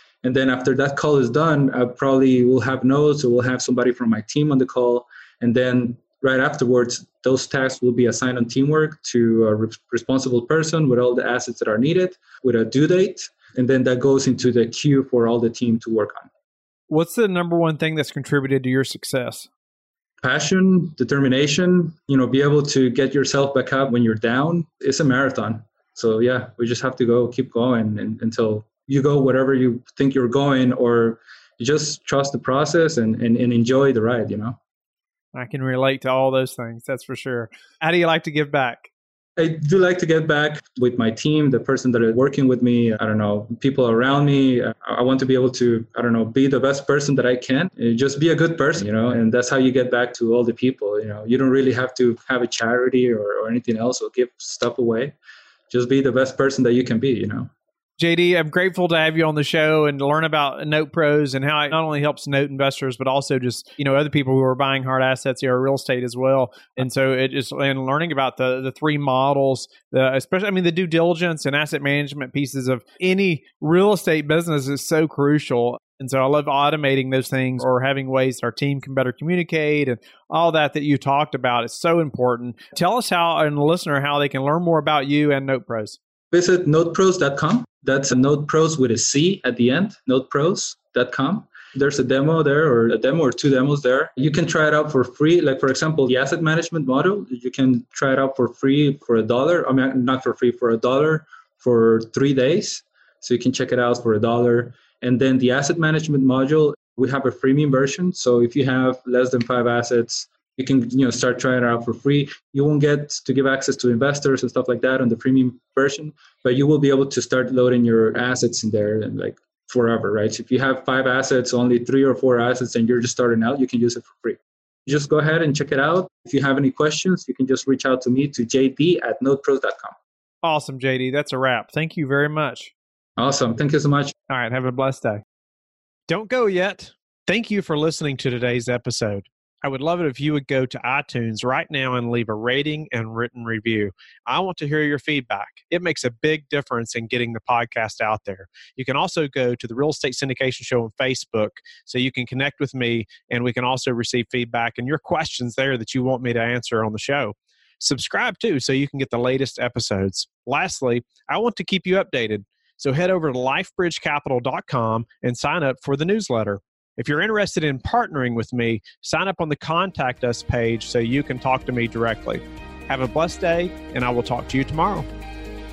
And then after that call is done, I probably will have notes or we'll have somebody from my team on the call. And then right afterwards, those tasks will be assigned on teamwork to a re- responsible person with all the assets that are needed with a due date. And then that goes into the queue for all the team to work on. What's the number one thing that's contributed to your success? Passion, determination, you know, be able to get yourself back up when you're down. It's a marathon. So yeah, we just have to go, keep going and, until you go wherever you think you're going or you just trust the process and, and, and enjoy the ride, you know? I can relate to all those things. That's for sure. How do you like to give back? I do like to get back with my team, the person that is working with me. I don't know, people around me. I want to be able to, I don't know, be the best person that I can. Eh, just be a good person, you know, and that's how you get back to all the people. You know, you don't really have to have a charity or, or anything else or give stuff away. Just be the best person that you can be, you know. JD, I'm grateful to have you on the show and learn about Noteproz and how it not only helps note investors, but also just, you know, other people who are buying hard assets or real estate as well. And so it just, and learning about the, the three models, the, especially, I mean, the due diligence and asset management pieces of any real estate business is so crucial. And so I love automating those things or having ways our team can better communicate and all that that you talked about is so important. Tell us how, and listener, how they can learn more about you and Noteproz. Visit noteproz.com that's a Noteproz with a C at the end, noteproz.com. There's a demo there or a demo or two demos there. You can try it out for free. Like, for example, the asset management model, you can try it out for free for a dollar. I mean, not for free, for a dollar for three days. So you can check it out for a dollar. And then the asset management module, we have a freemium version. So if you have less than five assets, you can you know start trying it out for free. You won't get to give access to investors and stuff like that on the premium version but you will be able to start loading your assets in there and like forever right? So if you have five assets only three or four assets and you're just starting out you can use it for free. Just go ahead and check it out. If you have any questions you can just reach out to me to jd at noteproz.com awesome jd that's a wrap. Thank you very much. Awesome. Thank you so much. All right. Have a blessed day. Don't go yet. Thank you for listening to today's episode I would love it if you would go to iTunes right now and leave a rating and written review. I want to hear your feedback. It makes a big difference in getting the podcast out there. You can also go to the Real Estate Syndication Show on Facebook so you can connect with me and we can also receive feedback and your questions there that you want me to answer on the show. Subscribe too so you can get the latest episodes. Lastly, I want to keep you updated. So head over to lifebridgecapital.com and sign up for the newsletter. If you're interested in partnering with me, sign up on the Contact Us page so you can talk to me directly. Have a blessed day, and I will talk to you tomorrow.